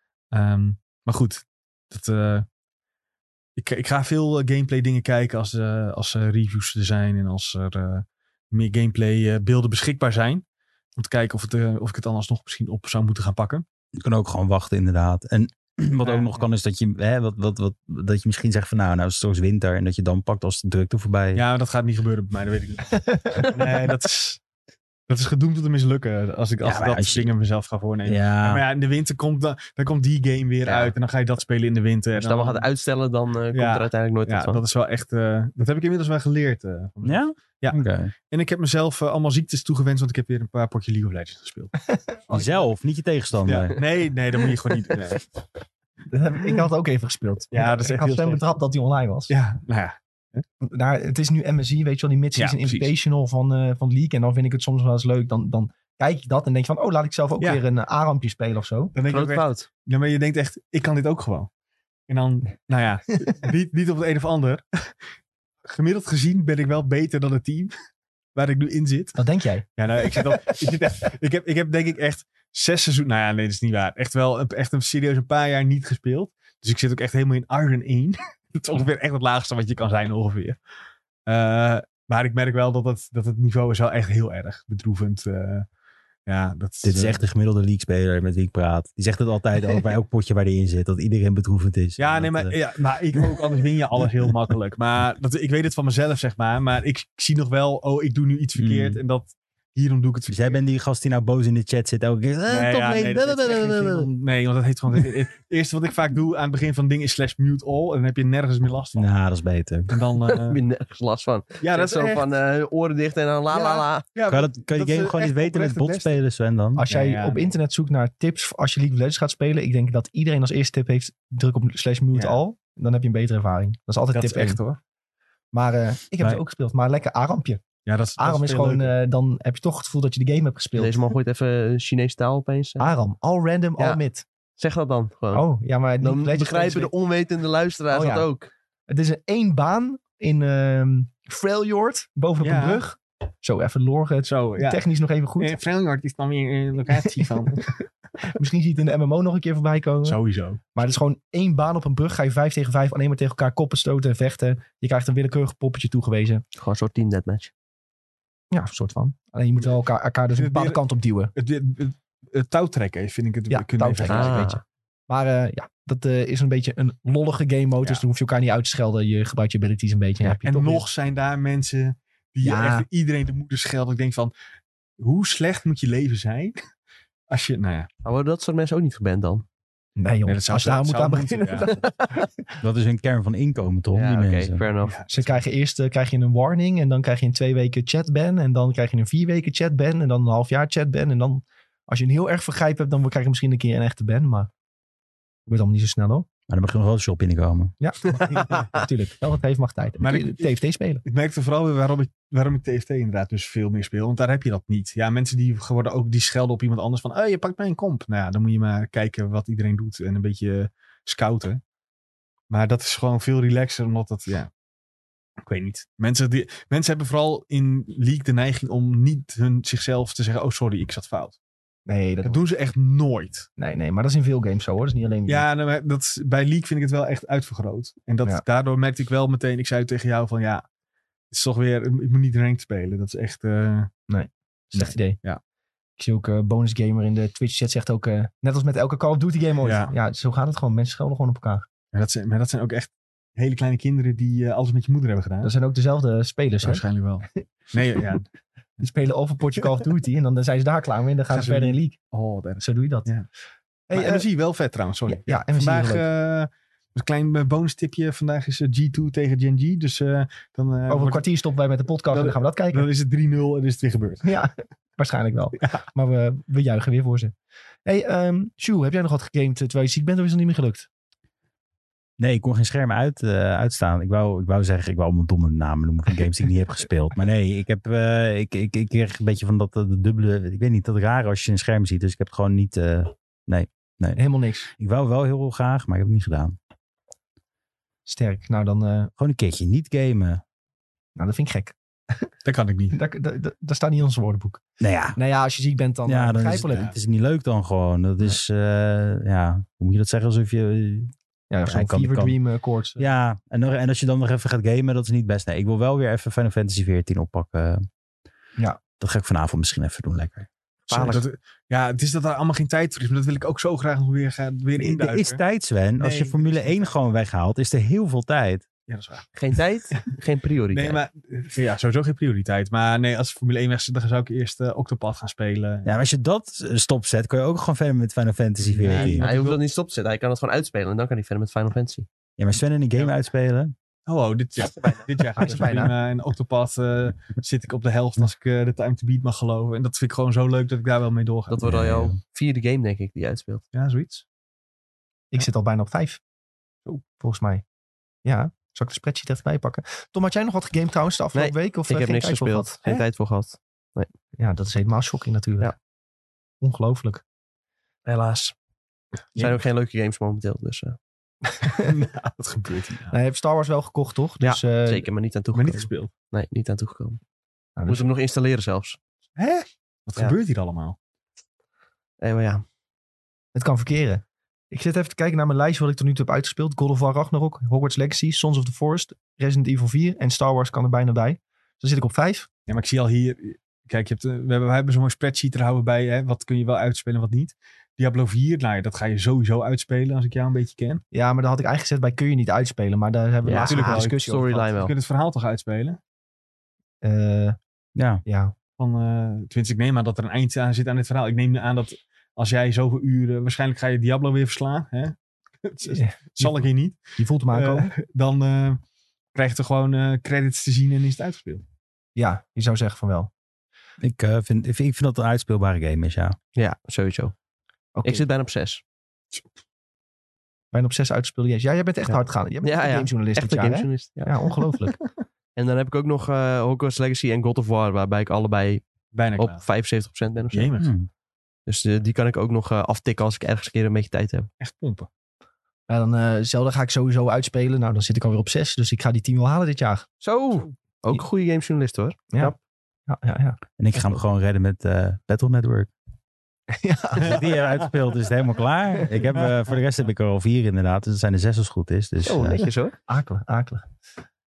Ehm, maar goed, dat, eh, ik, ik ga veel eh, gameplay dingen kijken als, eh, als er reviews er zijn en als er eh, meer gameplay eh, beelden eh, beschikbaar zijn. Om te kijken of, het, eh, of ik het dan alsnog misschien op zou moeten gaan pakken. Je kan ook gewoon wachten, inderdaad. En wat ook Ja. nog kan, is dat je, hè, wat, wat, wat, dat je misschien zegt van nou, nou is het straks winter. En dat je dan pakt als de drukte voorbij is. Ja, dat gaat niet gebeuren bij mij, dat weet ik niet. nee, dat is, dat is gedoemd om te mislukken. Als ik, als Ja, ik maar dat als soort je- dingen mezelf ga voornemen. Ja. Maar ja, in de winter komt, dan, dan komt die game weer Ja. uit. En dan ga je dat spelen in de winter. Als Dus je En dat maar gaat uitstellen, dan eh, komt Ja. er uiteindelijk nooit Ja, wat van. dat is wel echt... eh, dat heb ik inmiddels wel geleerd. eh, van mezelf. Ja? Ja. Oké. En ik heb mezelf eh, allemaal ziektes toegewenst, want ik heb weer een paar potje League of Legends gespeeld. Zelf, niet je tegenstander. Ja. Nee, nee, dat moet je gewoon niet doen. nee. Dat heb ik- ik had ook even gespeeld. Ja, dat is ik echt had heel Sven slecht. betrapt dat hij online was. Ja, nou ja. Daar, het is nu MSI, weet je wel, die mid-season Ja, precies. invitational van, eh, van League. En dan vind ik het soms wel eens leuk. Dan, dan kijk ik dat en denk je van, oh, laat ik zelf ook Ja. weer een eh, A-rampje spelen of zo. Dan denk ik ook Groot echt, fout. ja, maar je denkt echt, ik kan dit ook gewoon. En dan, nou ja, niet, niet op het een of ander. Gemiddeld gezien ben ik wel beter dan het team waar ik nu in zit. Dat denk jij. Ja, nou, ik, zit al, ik, zit echt- ik, heb, ik heb denk ik echt zes seizoenen. Nou ja, nee, dat is niet waar. Echt wel een- echt een serieus een paar jaar niet gespeeld. Dus ik zit ook echt helemaal in Iron 1. dat is ongeveer echt het laagste wat je kan zijn ongeveer. Eh, maar ik merk wel dat het, dat het niveau is wel echt heel erg bedroevend. eh. ja, dat Dit is eh, echt de gemiddelde league-speler met wie ik praat. Die zegt het altijd over bij elk potje waar hij in zit. Dat iedereen bedroevend is. Ja, En nee, dat, maar, eh, ja, maar ik ook, anders win je alles heel makkelijk. Maar dat, ik weet het van mezelf, zeg maar. Maar ik, ik zie nog wel, oh, ik doe nu iets verkeerd. Mm. En dat, hierom doe ik het Dus verkeerd. jij bent die gast die nou boos in de chat zit elke keer. eh, Nee, top ja, één, nee, dat heeft echt geen zin om- nee, want dat heet gewoon. Het eerste wat ik vaak doe aan het begin van ding is slash mute all. En dan heb je nergens meer last van. Nou, dat is beter. En dan, eh, Daar heb je nergens last van. ja, dat is zo echt- van eh, oren dicht en dan la la Ja. la. ja, Kan je, dat, kan je dat is game gewoon echt niet weten oprecht met het bot beste. spelen, Sven, dan? Als jij Ja, ja. op internet zoekt naar tips voor als je League of Legends gaat spelen. Ik denk dat iedereen als eerste tip heeft, druk op slash mute Ja. al. Dan heb je een betere ervaring. Dat is altijd Dat tip is echt één. hoor. Maar eh, ik heb Maar- het ook gespeeld. Maar lekker A-rampje. Ja, dat is, dat Aram is veel gewoon, leuker. eh, dan heb je toch het gevoel dat je de game hebt gespeeld. Deze man gooit even Chinees taal opeens. eh. Aram, all random, Ja. all mid. Zeg dat dan gewoon. Ah. Oh, ja, maar League dan of Legends begrijpen spelers de onwetende luisteraars Oh, ja. dat ook. Het is een één baan in ehm Freljord, bovenop Ja. een brug. Zo, even lore, het is Zo, ja. technisch nog even goed. Eh, Freljord is dan weer een locatie van. Misschien zie je het in de MMO nog een keer voorbij komen. Sowieso. Maar het is gewoon één baan op een brug. Ga je vijf tegen vijf alleen maar tegen elkaar koppen stoten en vechten. Je krijgt een willekeurig poppetje toegewezen. Gewoon een soort team deathmatch. Ja, een soort van. Alleen je moet wel elkaar, elkaar dus een Vind bepaalde het weer- kant op duwen. Het, het, het- het touwtrekken vind ik het. Ja, we kunnen even- touwtrekken. Ah. een beetje. Maar eh, ja, dat eh, is een beetje een lollige game mode. Ja. Dus dan hoef je elkaar niet uit te schelden. Je gebruikt je abilities een beetje. En, heb je En toch weer- nog zijn daar mensen die Ja. echt iedereen de moeder schelden. Ik denk van, hoe slecht moet je leven zijn? Als je, nou ja. Maar Ah, worden dat soort mensen ook niet geband dan? Nee joh, Nee, dat zou- als je daar dat moet aan zou moeten, beginnen. ja. Dat is hun kern van inkomen, toch? ja, die oké, mensen. fair enough. Ze krijgen eerst eh, krijg je een warning en dan krijg je een twee weken chatban. En dan krijg je een vier weken chatban en dan een half jaar chatban. En dan, als je een heel erg vergrijp hebt, dan krijg je misschien een keer een echte ban. Maar dat gebeurt allemaal niet zo snel hoor. Maar dan mag je nog wel de shop binnenkomen. Ja, natuurlijk. Wel wat heeft mag tijd. Maar Maar ik- TFT spelen. Ik merkte vooral weer waarom ik, waarom ik TFT inderdaad dus veel meer speel. Want daar heb je dat niet. Ja, mensen die geworden ook die schelden op iemand anders van... Oh, je pakt mijn komp. Nou ja, dan moet je maar kijken wat iedereen doet. En een beetje scouten. Maar dat is gewoon veel relaxer, omdat dat... Ja, ik weet niet. Mensen, die, mensen hebben vooral in League de neiging om niet hun, zichzelf te zeggen... Oh, sorry, ik zat fout. Nee, dat, Dat doen ze echt nooit. nee, nee, maar dat is in veel games zo hoor. Dat is niet alleen. Ja, nou, maar dat, is- bij League vind ik het wel echt uitvergroot. En dat, Ja. daardoor merkte ik wel meteen... Ik zei tegen jou van ja... Het is toch weer, ik moet niet ranked spelen. Dat is echt... eh, Slecht idee. Ja. Ik zie ook eh, bonus gamer in de Twitch chat zegt ook, eh, net als met elke Call of Duty game ooit. Ja. Ja. zo gaat het gewoon. Mensen schelden gewoon op elkaar. Maar dat zijn, maar dat zijn ook echt hele kleine kinderen die eh, alles met je moeder hebben gedaan. Dat zijn ook dezelfde spelers. Hè? waarschijnlijk wel. Nee, ja. Die spelen over een potje Call of Duty en dan eh, zijn ze daar klaar mee en dan gaan Gaan ze ze verder in League. Oh, wat erg. Zo doe je dat. Ja. Hey, Hey, eh, MSI wel vet trouwens, sorry. ja, ja, MSI Vandaag heel leuk. eh, een klein eh, bonus tipje. Vandaag is eh, G2 tegen Gen G. Dus eh, dan, eh, over een wordt- kwartier stoppen wij met de podcast en dat- dan gaan we dat kijken. dan is het 3-0 en is het weer gebeurd. ja, waarschijnlijk wel. Maar we, we juichen weer voor ze. Hey, ehm Sjoe, heb jij nog wat gegamed eh, terwijl je ziek bent of is dat niet meer gelukt? Nee, ik kon geen scherm uit, eh, uitstaan. Ik wou, ik wou zeggen, ik wou allemaal domme namen noemen van games die ik niet heb gespeeld. Maar nee, ik heb eh, ik, ik, ik kreeg een beetje van dat eh, de dubbele... Ik weet niet, dat rare als je een scherm ziet. Dus ik heb het gewoon niet... eh, Helemaal niks. ik wou wel heel graag, maar ik heb het niet gedaan. Sterk. Nou, dan, eh, Gewoon een keertje niet gamen. nou dat vind ik gek. Dat kan ik niet. Dat, dat, dat, dat staat niet in ons woordenboek. Nou ja, Nou ja, als je ziek bent dan ja, eh, dan is het, begrijpelijk. het is niet leuk dan gewoon. Dat is, eh, ja, hoe moet je dat zeggen? Alsof je... Ja, Ja, zo'n ik kan- Fever ik kan. Dream eh, koorts. Ja, en, nog- en als je dan nog even gaat gamen, dat is niet best. Nee, ik wil wel weer even Final Fantasy 14 oppakken. Ja. Dat ga ik vanavond misschien even doen, lekker. Sorry, dat- ja, het is dat er allemaal geen tijd voor is. Maar dat wil ik ook zo graag nog weer, gaan, weer Er induiken. is tijd, Sven. Als Nee, je er Formule is geen 1 tijd. gewoon weghaalt, is er heel veel tijd. Ja, dat is waar. Geen tijd, geen prioriteit. Nee, maar eh, ja, sowieso geen prioriteit. Maar nee, als Formule 1 weg zit, dan zou ik eerst eh, Octopad gaan spelen. Ja, maar als je dat eh, stopzet, kun je ook gewoon verder met Final Fantasy Nee. 14. maar- hij hoeft dat niet stop te zetten. Hij kan het gewoon uitspelen en dan kan hij verder met Final Fantasy. Ja, maar Sven in een game Ja. uitspelen. Oh, oh, dit, ja, dit jaar gaat het Is dus er bijna. prima. En Octopad eh, zit ik op de helft als ik eh, de time to beat mag geloven. En dat vind ik gewoon zo leuk dat ik daar wel mee doorga. Dat wordt al Nee, jouw joh. vierde game, denk ik, die je uitspeelt. Ja, zoiets. Ik zit al bijna op vijf. Zo. Volgens mij. Ja. Zal ik de spreadsheet erbij pakken? Tom, had jij nog wat gegamed trouwens de afgelopen week? Of ik eh, heb geen niks tijd voor gespeeld. gehad? Geen Hè? tijd voor gehad. Ja, dat is helemaal shocking natuurlijk. Ongelooflijk. Helaas. Er zijn ook geen leuke games momenteel. Dus eh, Nou, dat gebeurt hier. Nou, je hebt Star Wars wel gekocht, toch? Dus, eh, zeker, maar niet aan Maar toegekomen. niet gespeeld. Nee, niet aan toegekomen. nou, Moet dus- hem nog installeren zelfs. Hè? Wat Ja. gebeurt hier allemaal? Eh, maar ja, Het kan verkeren. Ik zit even te kijken naar mijn lijstje wat ik tot nu toe heb uitgespeeld. God of War Ragnarok, Hogwarts Legacy, Sons of the Forest, Resident Evil 4 en Star Wars kan er bijna bij. Dus dan zit ik op 5. Ja, maar ik zie al hier... Kijk, je hebt, eh, we hebben, we hebben zo'n mooi spreadsheet er houden bij. Hè? Wat kun je wel uitspelen en wat niet. Diablo 4, nou ja, dat ga je sowieso uitspelen als ik jou een beetje ken. Ja, maar dat had ik eigenlijk gezegd bij kun je niet uitspelen. Maar daar hebben we Ja, laatst natuurlijk een wel. discussie over storyline Je wel. kunt het verhaal toch uitspelen? gehad. Eh, Ja. ja, Van, eh tenminste, ik neem aan dat er een eind aan zit aan dit verhaal. Ik neem aan dat als jij zoveel uren... Waarschijnlijk ga je Diablo weer verslaan. Hè? Dat Zal ik hier niet. je voelt hem aankomen. Eh, dan eh, krijg je er gewoon eh, credits te zien en is het uitgespeeld. ja, je zou zeggen van wel. Ik, eh, vind, ik vind ik vind dat het een uitspeelbare game is, ja. ja sowieso. Oké. Ik zit bijna op zes. Bijna op zes uitspelen. Yes. Ja, jij bent echt Ja. hard gaan. Jij bent Ja, echt een ja. gamejournalist Echt dit een jaar, hè? gamejournalist. Ja. Ja, ongelooflijk. En dan heb ik ook nog eh Hogwarts Legacy en God of War, waarbij ik allebei Bijna op klaar. 75% ben of zo. Jemig. Hmm. Dus eh, die kan ik ook nog eh, aftikken als ik ergens een keer een beetje tijd heb. Echt pompen. ja, dan eh, Zelda ga ik sowieso uitspelen. Nou, dan zit ik alweer op zes. Dus ik ga die team wel halen dit jaar. Zo! Ook een goede gamejournalist hoor. Ja, ja, ja. En ik ga hem gewoon redden met eh, Battle Network. Als ik die eruit speelt, is het helemaal klaar. Ik heb, eh, voor de rest heb ik er al vier inderdaad. Dus dat zijn er zes als het goed is. Dus, Zo, eh, netjes hoor. Akelig, akelig.